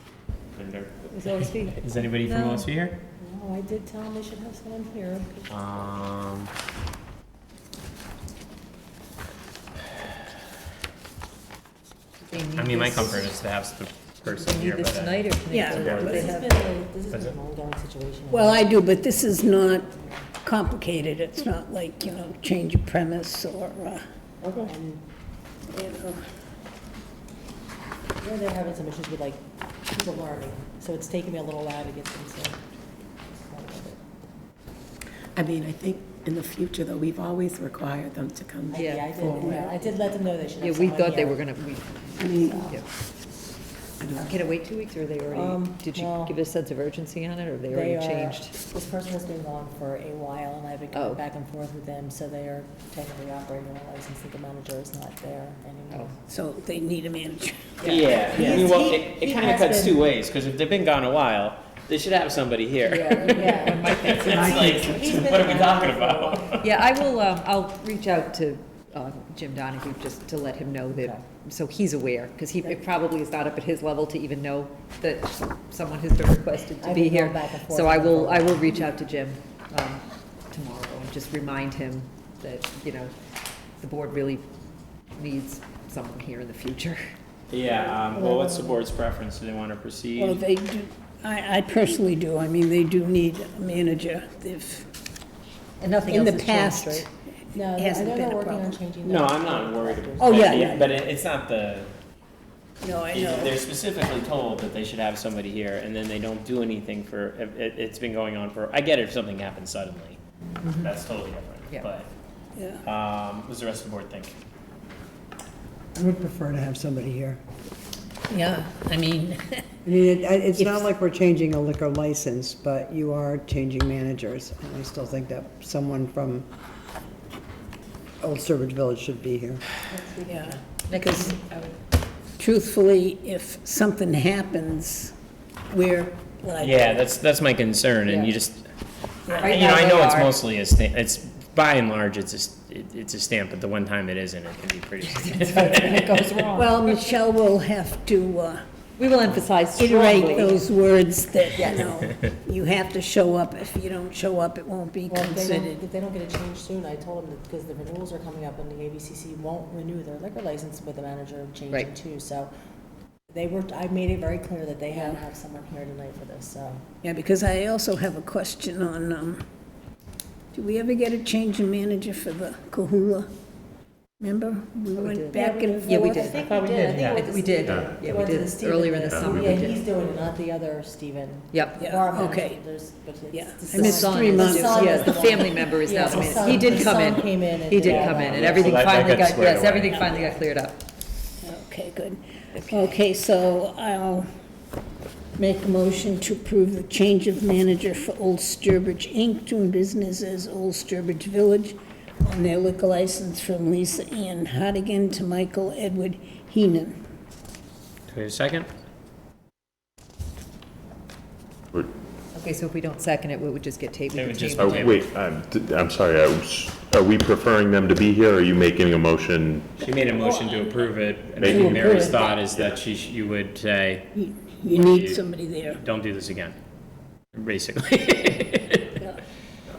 And there- It was OSB. Is anybody from No. OSU here? No, Oh, I did tell them they should have someone here. Um, I mean, my comfort is to have the person Need here, this but. uh, tonight or can they Yeah. go- Yeah. do they This has have- been, a- this has Is been it? an ongoing situation. Well, I do, but this is not complicated. It's not like, you know, change of premise or, uh, Okay. you know. Yeah, they're having some issues with like people learning, so it's taken me a little while to get them to. I mean, I think in the future, though, we've always required them to come. I- Yeah, I forward. did, I did let them know they should Yeah, have we someone thought they here. were gonna, we, I mean, yeah. I don't- Can it wait two weeks, or they already, Um, did you no. give a sense of urgency on it, or they They already are- changed? This person has been gone for a while, and I've been Oh. going back and forth with them, so they are technically operating on a license that the manager is not there anymore. Oh. so they need a manager. Yeah, I mean, He's- well, he- it, it he kind of has cuts been- two ways, because if they've been gone a while, they should have somebody here. Yeah, It's He's like, been what are we around talking for a while. about? Yeah, I will, um, I'll reach out to um, Jim Donahue just to let him know that, so he's aware, because he, it probably is not up at his level to even know that someone has been requested to I've be been going here. back and forth So I with will, her. I will reach out to Jim um, tomorrow and just remind him that, you know, the board really needs someone here in the future. Yeah, um, well, what's the board's preference? Do they want to proceed? Well, they do, I, I personally do. I mean, they do need a manager. If, And nothing in else the has changed, past, right? No, I hasn't know been they're a working on problem. changing that. No, I'm not worried. about Oh, yeah, it, yeah. But it, it's not the, no, I it- know. they're specifically told that they should have somebody here, and then they don't do anything for, it, it- it's been going on for, I get it if something happens suddenly. Mm-hmm. That's totally Yeah. different, Yeah. but, um, what does the rest of the board think? I would prefer to have somebody here. Yeah, I mean, I mean, it- I- it's not like we're changing a liquor license, but you are changing managers. And I still think that someone from Old Sturbridge Village should be here. yeah. Because truthfully, if something happens, we're like. Yeah, that's, that's my concern, and you Yeah. just, Right You know, now I they know it's are. mostly a stamp, it's, by and large, it's a, s- it- it's a stamp, but the one time it isn't, it can be pretty. It goes wrong. Well, Michelle will have to, uh, We will emphasize iterate strongly. those words that, you know, you have to show up. If you don't show up, it won't be Well, if they don't, considered. if they don't get a change soon, I told them that, because the renewals are coming up, and the ABCC won't renew their liquor license with the manager changing Right. too, so they were, I made it very clear that they had to have someone here tonight for this, so. Yeah, because I also have a question on, um, do we ever get a change in manager for the Kahula? Remember, we went did. back and forth? Yeah, we did. think we did. I think We did, yeah, we did, earlier in the summer we Yeah, did. he's doing it, not the other Stephen. Yep. Yeah, Bar manager, okay. there's- but it's Yeah. the I missed son. three The months. son Yes, is the one- family member is now Yes, the the manager. son- He did the come son in. came in and He did did all come that. in, and Yeah, so everything that- that finally gets got, squared yes, away. everything finally got cleared up. Okay, good. Okay, so I'll make a motion to approve the change of manager for Old Sturbridge Inc., doing business as Old Sturbridge Village, on their liquor license from Lisa Ann Hardigan to Michael Edward Heenan. Wait a second? Okay, so if we don't second it, we would just get tabled. It would just tabled. Oh, wait, I'm, I'm sorry, I was, are we preferring them to be here, or are you making a motion? She made a motion to approve it, and I Maybe. think Mary's thought is that she, sh- you would say, You you need somebody there. don't do this again, basically.